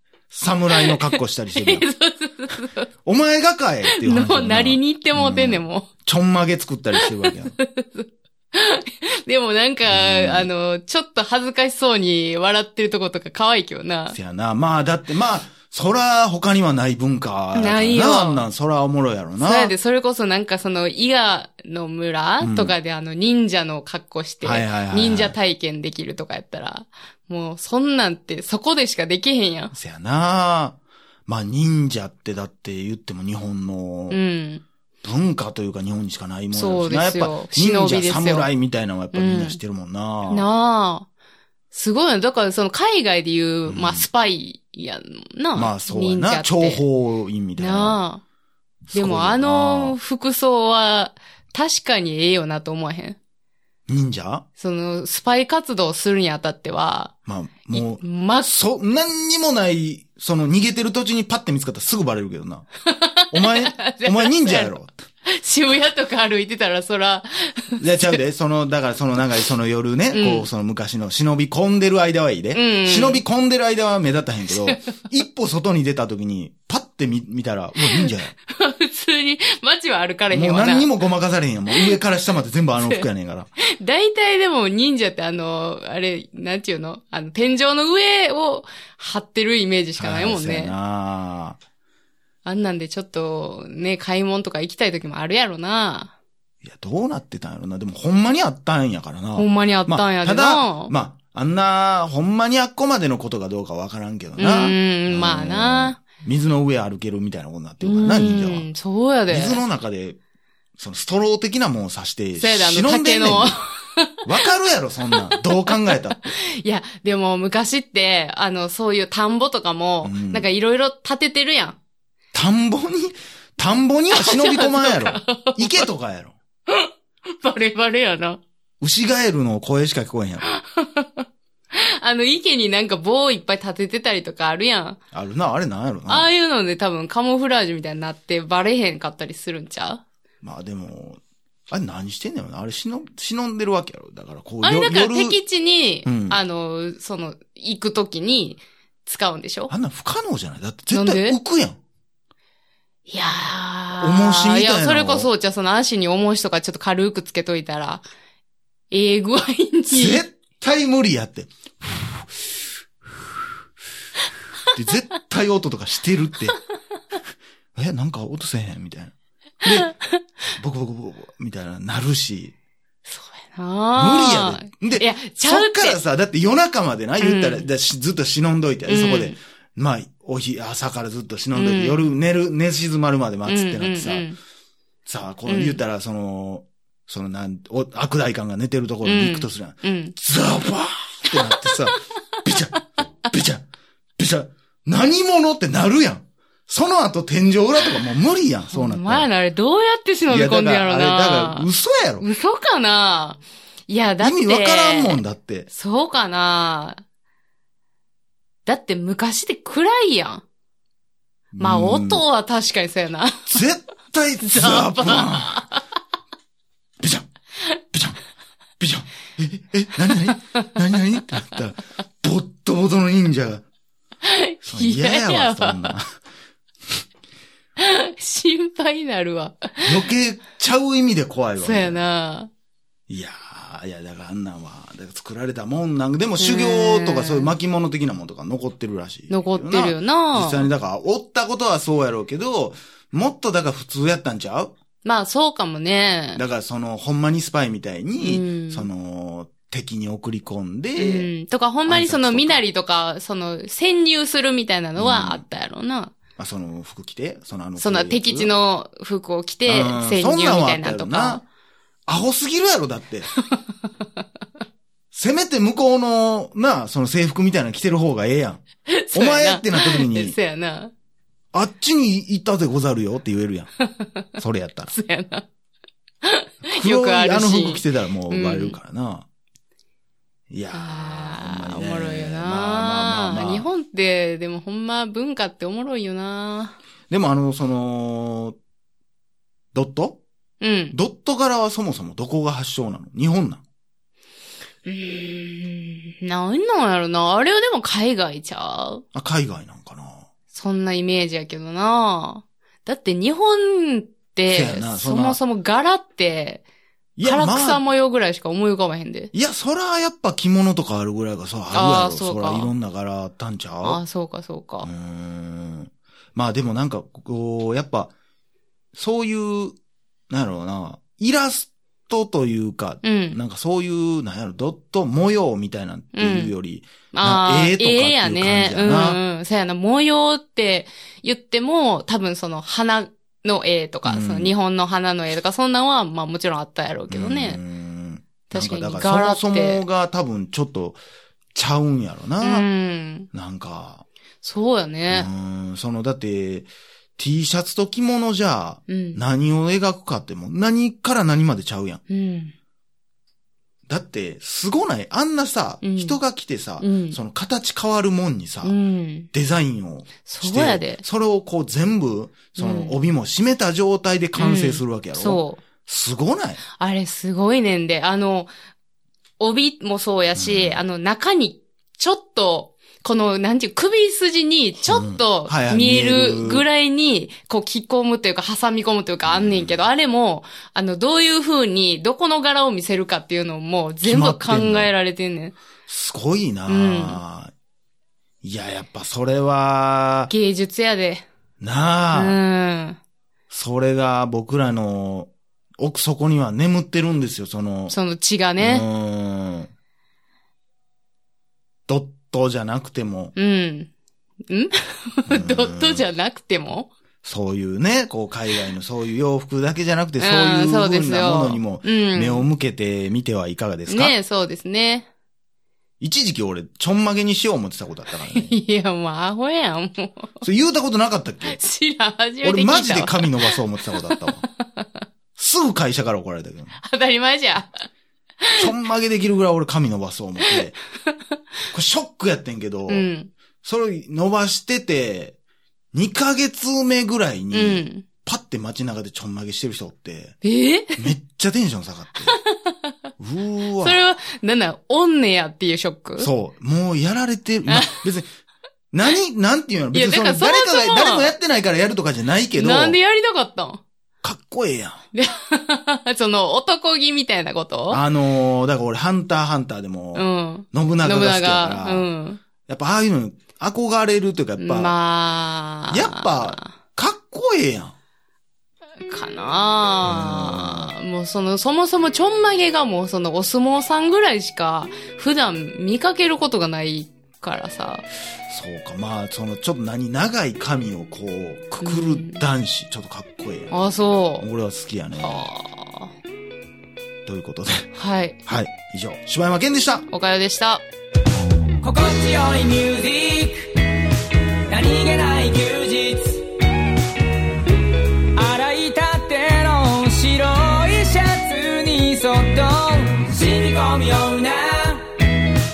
侍の格好したりして るやん。お前がかえっていう話だの、ななりに行ってもうてんねん、もちょんまげ作ったりしてるわけやん。 う。でもなんか、うんあの、ちょっと恥ずかしそうに笑ってるとことか可愛いけどな。せやな。まあ、だって、まあ、そら他にはない文化やから。ないよあんなん、そらおもろいやろな。そうやで、それこそなんかその、伊賀の村とかであの、忍者の格好してはいはいはいは、い忍者体験できるとかやったら、もう、そんなんて、そこでしかできへんやん。せやな。まあ、忍者ってだって言っても日本のうん。文化というか日本にしかないもんやしなそうですよやっぱ忍忍び者ですよ侍みたいなのはやっぱみんなしてるもんな。なあ。すごいな。だから、その、海外で言う、うんまあ、スパイやんな。まあ、そうや忍者な。って諜報員みたいな。なあ。でも、あの、す服装は、確かにええよなと思わへん。ごいよな、忍者その、スパイ活動するにあたっては、まあ、もう、いま、そ、何にもない、その逃げてる途中にパッて見つかったらすぐバレるけどな。お 前、お前忍者やろ。渋谷とか歩いてたら、そら、いや、ちゃうで。その、だからその、なんかその夜ね、うんこう、その昔の忍び込んでる間はいいで。うん忍び込んでる間は目立たへんけど、一歩外に出た時に、パッて見、見たら、うわ、忍者や。普通に街は歩かれへんもうわな何に。もごまかされへんやん。もう上から下まで全部あの服やねんから。大体でも忍者ってあの、あれ、なんていうのあの、天井の上を張ってるイメージしかないもんそうやね。なあんなんでちょっと、ね、買い物とか行きたい時もあるやろな。いや、どうなってたんやろな。でも、ほんまにあったんやからな。ほんまにあったんやでな。まあ、ただ、まあ、あんな、ほんまにあっこまでのことがどうかわからんけどうな。ーん、まあな。水の上歩けるみたいなことになってうるからな、忍者ーん、そうやは。で。水の中で、そのストロー的なもんを刺して、そうやであの忍んでんねん。わ竹かるやろ、そんなん。どう考えたって。いや、でも昔って、あの、そういう田んぼとかも、うんなんかいろいろ建ててるやん。 田んぼに、田んぼには忍び込まん やろ。池とかやろ。バレバレやな。牛ガエルの声しか聞こえへんやろ。あの、池になんか棒いっぱい立ててたりとかあるやん。あるな、あれなんやろあな。あいうので多分カモフラージュみたいになってバレへんかったりするんちゃうまあでも、あれ何してんねんろな。あれ忍、忍んでるわけやろ。だからこう、あれよだから夜敵地に、うんあの、その、行くときに使うんでしょあんなん不可能じゃないだってな絶んで対浮くやん。いやー。重しみたいなのをや、それこそ、じゃあその足に重しとかちょっと軽くつけといたら、ええ具合に。絶対無理やって。で、絶対音とかしてるって。 え、なんか音せえへんみたいな。で、ボコボコボコボコみたいな、なるし。そうや無な理やで。でい、や、ちそゃうっ。ってからさ、だって夜中までな、言ったら、うんだしずっと忍んどいて、うんそこで、まあ、お日、朝からずっと忍んどいて、うん夜寝る、寝静まるまで待つってなってさ、うんうんうんさあ、この言ったら、その、そのなん、お悪大官が寝てるところに行くとするやん。うん。ザバーってなってさ、ビチャ、ビチャ、ビチャ、何者ってなるやん。その後天井裏とかもう無理やん、そうなっおた前ら。らあれどうやって忍いびや込だんかでやら、ろあうれ、だなから、嘘やろ。嘘かないや、だって。意味わからんもんだって。そうかなだって昔って暗いやん。まあ、うん音は確かにそうやな。 絶対ザバーンビチャンビチャンビチャンえ、え、なになになになにってなったら、ボットボトの忍者が。そんな嫌やわ、そんな。心配になるわ。余計ちゃう意味で怖いわ。そうやな。いやー、いや、だからあんなんは、だから作られたもんなんか、でも修行とかうんそういう巻物的なもんとか残ってるらしい。残ってるよな。実際にだから、おったことはそうやろうけど、もっとだから普通やったんちゃうまあ、そうかもね。だからその、ほんまにスパイみたいに、うんその、敵に送り込んで、うん。とか、ほんまにそ挨拶の、とか身なりとか、その、潜入するみたいなのはあったやろうな。まあその服着て、そのあの、その、敵地の服を着うん、て、潜入そんんみはたあいったなやのろとか。。アホすぎるやろ、だって。 せめて向こうの、な、その制服みたいなの着てる方がええやん。おそうやな前ってなった時に、 そうやな。あっちに行ったでござるよって言えるや ん。それやったら。そうやな。黒よいくあるしあの服着てたらもうバレるからな。いやあー、ーほんまにおねもろいよな、まあまあまあまあ日本って、でもほんま文化っておもろいよなでもあの、その、ドットうん。ドット柄はそもそもどこが発祥なの日本なん。うーん。なんなんやろなあれはでも海外ちゃうあ、海外なんかな。そんなイメージやけどなだって日本っせてやな、そそんなもそも柄って、い唐草まあ、模様ぐらいしか思い浮かばへんで。いや、そらやっぱ着物とかあるぐらいがさ、あるやあーろ。そうそからいろんな柄あったんちゃうああ、そうかそううかー。んまあでもなんか、こう、やっぱ、そういう、なんやろうな、イラストというか、うん。なんかそういう、なんやろ、ドット模様みたいなんっていうより、ああ、絵とかっていう絵やね。感じうやなんうん。そうやな。模様って言っても、多分その花の絵とか、うんその日本の花の絵とか、そんなんは、まあもちろんあったやろうけどうーね。ん確かになんだ柄らってそもそもが多分ちょっと、ちゃうんやろうな。ん。なんか、そうやうね。ーん、その、だって、T シャツと着物じゃ、うん。何を描くかっても、何から何までちゃうやん。うん。だって、すごないあんなさ、うん人が来てさ、うんその形変わるもんにさ、うん。デザインをしそうやてで、。それをこう全部、そうんの帯も締めた状態で完成するわけやろ、そう。すごないあれすごいねんで、あの、帯もそうやし、うんあの中にちょっと、この、なんていう、首筋にちょっうんとはいはい見え見えるるぐらいに、こう、着込むというか、挟み込むというか、あんねんけど、あれも、あの、どういう風に、どこの柄を見せるかっていうのも、全部決まっ考てんのえられてんねん。すごいなあ、いや、やっぱそれは、芸術やで。うなあ、ん。それが僕らの奥底には眠ってるんですよ、その、その血がうね。ーん。ド ットじゃなくても、うん。んドットじゃ、ゃなくてもそういうね、こう海外のそういう洋服だけじゃなくて、んそういうそうで風すなよものにもうん目を向けてみてはいかがですか、ねそうですね。。一時期俺、ちょんまげにしよう思ってたことあったからね いや、もうアホやん、もう。それ言うたことなかったっけ知らん、初めて聞いたわ。俺マジで髪伸ばそう思ってたことあった わ。すぐ会社から怒られたけど。当たり前じゃ。ちょんまげできるぐらい俺髪伸ばそう思っ て。これショックやってんけど、うん。それ伸ばしてて、2ヶ月目ぐらいうに、ん。パッて街中でちょんまげしてる人おって、えめっちゃテンション 下がって。うーわ。それは、なんだ、おんねやっていうショックそう。もうやられ てる。まあ別に、何なんていうのいや別にそのだ誰かからそもそもが、誰もやってないからやるとかじゃないけど、なんでやりたかったんかっこええやん。 その、男気みたいなことあのー、だから俺、ハンターハンターでも、うん。信長が信好きやから、長。うん。やっぱああいうのに憧れるというか、やっぱ、まあ。やっぱ。かっこええやん。かなあもうその、そもそもちょんまげがもうその、お相撲さんぐらいしか、普段見かけることがないからさ。そうか、まあ、その、ちょっと何、長い髪をこう、くくる男子、ちょっとかっこええやん。あ、そう。俺は好きやね。あということで、ーはい。はい、以上、柴山健でした。おかよでした。心地よいミュージック